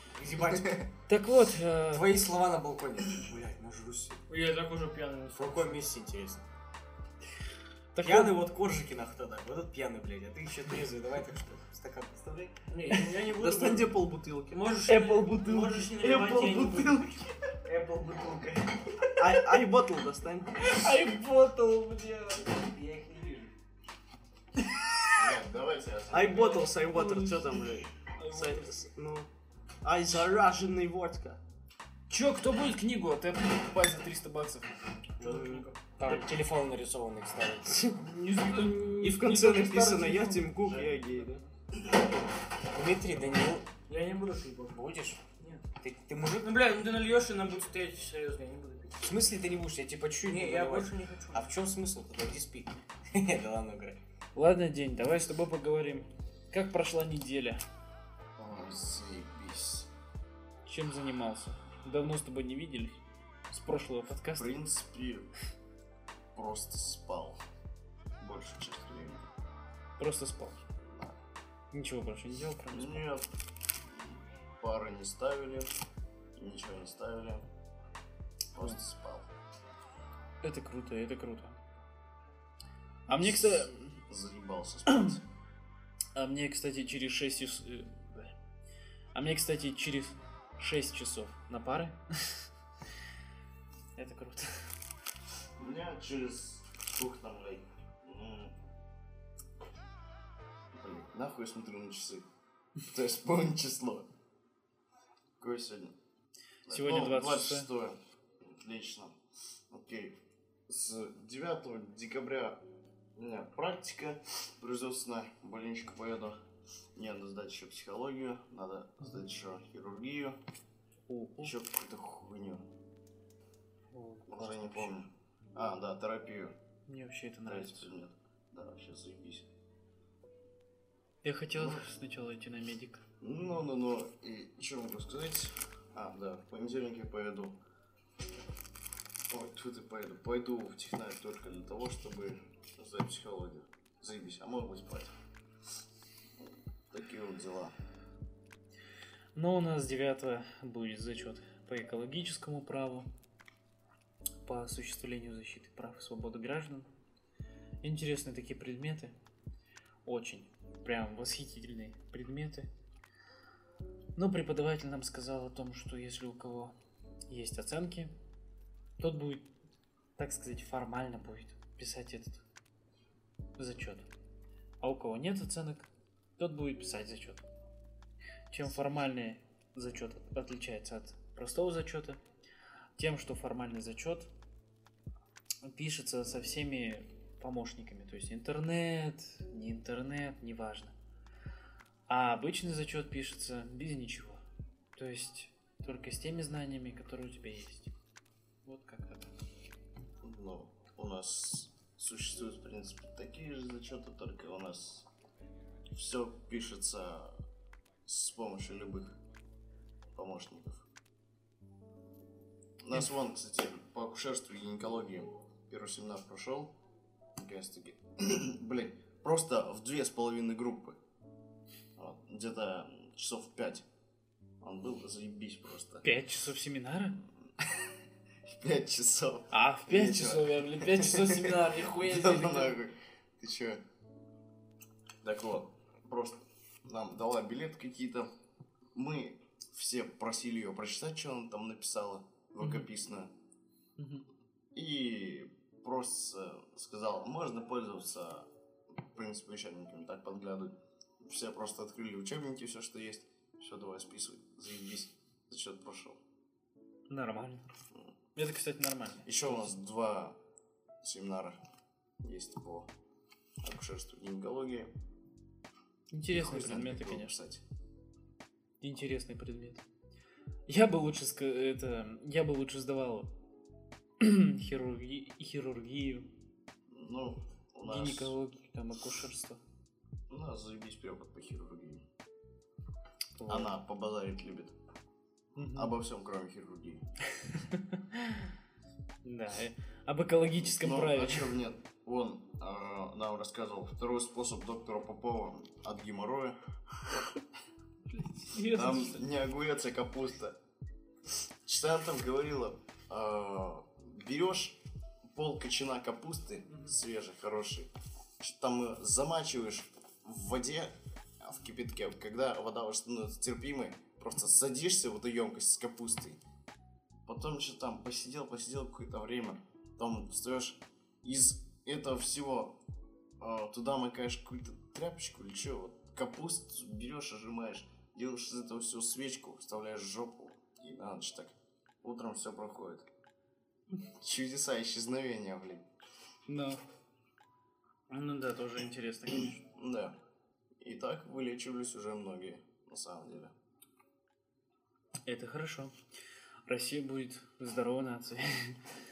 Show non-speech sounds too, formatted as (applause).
Ебать, Так вот, э, твои слова на балконе. Блять, нажрусь. Я и так уже пьяный. В каком месте интересно? так вот, Пьяный вот коржики нах тогда. Вот этот пьяный, блядь, а ты еще трезвый. Давай так что, стакан поставляй. Не, я не буду. Достань где полбутылки. Можешь Apple не- бутылки. Можешь не наливать, я Apple не буду. бутылки. Apple бутылка. Ай, ботл достань. Айботл, бля. Я их не вижу. Нет, давай тебя. Ай, ботл, сай water, что там, блядь? Сай- с- Ну. Ай, зараженный водка. чё, кто будет книгу от Apple покупать за 300 баксов? Там телефон нарисованный, кстати. И в конце написано, я Тим Кук, я гей, да? Дмитрий, Даниил, Я не буду пить. больше. будешь? Нет. Ты, ты мужик? Ну, бля, ну ты нальешь, и она будет стоять серьезно, я не буду пить. В смысле ты не будешь? Я типа чуть Не, не я наливаю. больше не хочу. А в чем смысл? Тогда иди спи. (laughs) Да ладно, играй. Ладно, День, давай с тобой поговорим. Как прошла неделя? Ой, заебись. Чем занимался? Давно с тобой не виделись. С прошлого В подкаста. принципе, просто спал. Большую часть времени. Просто спал. Ничего больше не делал, кроме спал. Нет. Пары не ставили. Ничего не ставили. Просто спал. Это круто, это круто. А мне, кстати, (clears throat) Заебался спать. а мне, кстати, через 6 часов... э, бля. А мне, кстати, через 6 часов на пары. (laughs) Это круто. У меня через сколько там, блядь, м, Блин, нахуй я смотрю на часы. Пытаюсь (laughs) вспомнить число. Какое сегодня? Сегодня Ну, 26. 26. Отлично. Окей. С 9 декабря у меня практика производственная. Больничку поеду. Мне надо сдать еще психологию, надо сдать еще хирургию, еще какую-то хуйню. Уже не помню. А, да, терапию. Мне вообще это Нравится нравится. предмет. Да, вообще заебись. Я хотел Ну, сначала идти на медика. Ну, ну, ну, и что могу сказать? А, да, в понедельник я поеду. Ой, тут и поеду. Пойду в технарь только для того, чтобы сдать психологию. Заебись, а может быть спать. Такие вот дела. Но у нас 9 будет зачет по экологическому праву, по осуществлению защиты прав и свободы граждан. Интересные такие предметы. Очень. Прям восхитительные предметы. Но преподаватель нам сказал о том, что если у кого есть оценки, тот будет, так сказать, формально будет писать этот зачет. А у кого нет оценок, тот будет писать зачет. Чем формальный зачет от- отличается от простого зачета, тем, что формальный зачет пишется со всеми помощниками, то есть интернет, не интернет, неважно. А обычный зачет пишется без ничего, то есть только с теми знаниями, которые у тебя есть. Вот как-то так. Ну, у нас существуют, в принципе, такие же зачеты, только у нас все пишется с помощью любых помощников. У нас вон, кстати, по акушерству и гинекологии первый семинар прошел. Наконец-таки. (coughs) Блин, просто в две с половиной группы. Вот, где-то часов в пять. Он был заебись просто. Пять часов семинара? (laughs) Пять часов. А, в пять Вечера. часов, я, блин, пять часов семинар, нихуя себе. Да ну ребят. нахуй. Ты чё? Так вот, просто нам дала билет какие-то. Мы все просили ее прочитать, что она там написала, рукописно. Мгм. И просто сказал, можно пользоваться, в принципе, учебниками, так подглядывать. Все просто открыли учебники, все, что есть. Все, давай списывай, заебись. Зачет прошел. Нормально. Это, кстати, нормально. Еще у нас два семинара есть по акушерству и гинекологии. Интересные Хуй знает, предметы, как его конечно. писать. Интересные предметы. Я бы лучше ска- это, я бы лучше сдавал (clears throat) хирурги- хирургию, Ну, у нас, гинекологию, там акушерство. у нас заебись препод по хирургии. Вот. Она побазарить любит. Мгм. Обо всем, кроме хирургии. Да, э, об экологическом Ну, праве. а чё б нет? Он а, нам рассказывал второй способ доктора Попова от геморроя. Серьёзно, Там что ли? не огурец, а капуста. Что она там говорила? А, Берешь пол кочана капусты, свежий, хороший, чё-то там э, замачиваешь в воде, а, в кипятке. Когда вода уже становится терпимой, просто садишься в эту емкость с капустой. Потом что там посидел, посидел какое-то время. Потом встаешь из этого всего а, туда макаешь какую-то тряпочку или что, вот капусту берешь, ожимаешь, делаешь из этого всего свечку, вставляешь в жопу, и на ночь так. Утром все проходит. Чудеса исчезновения, блин. Да. Ну да, тоже интересно, конечно. Да. И так вылечивались уже многие, на самом деле. Это хорошо. Россия будет здорова нация.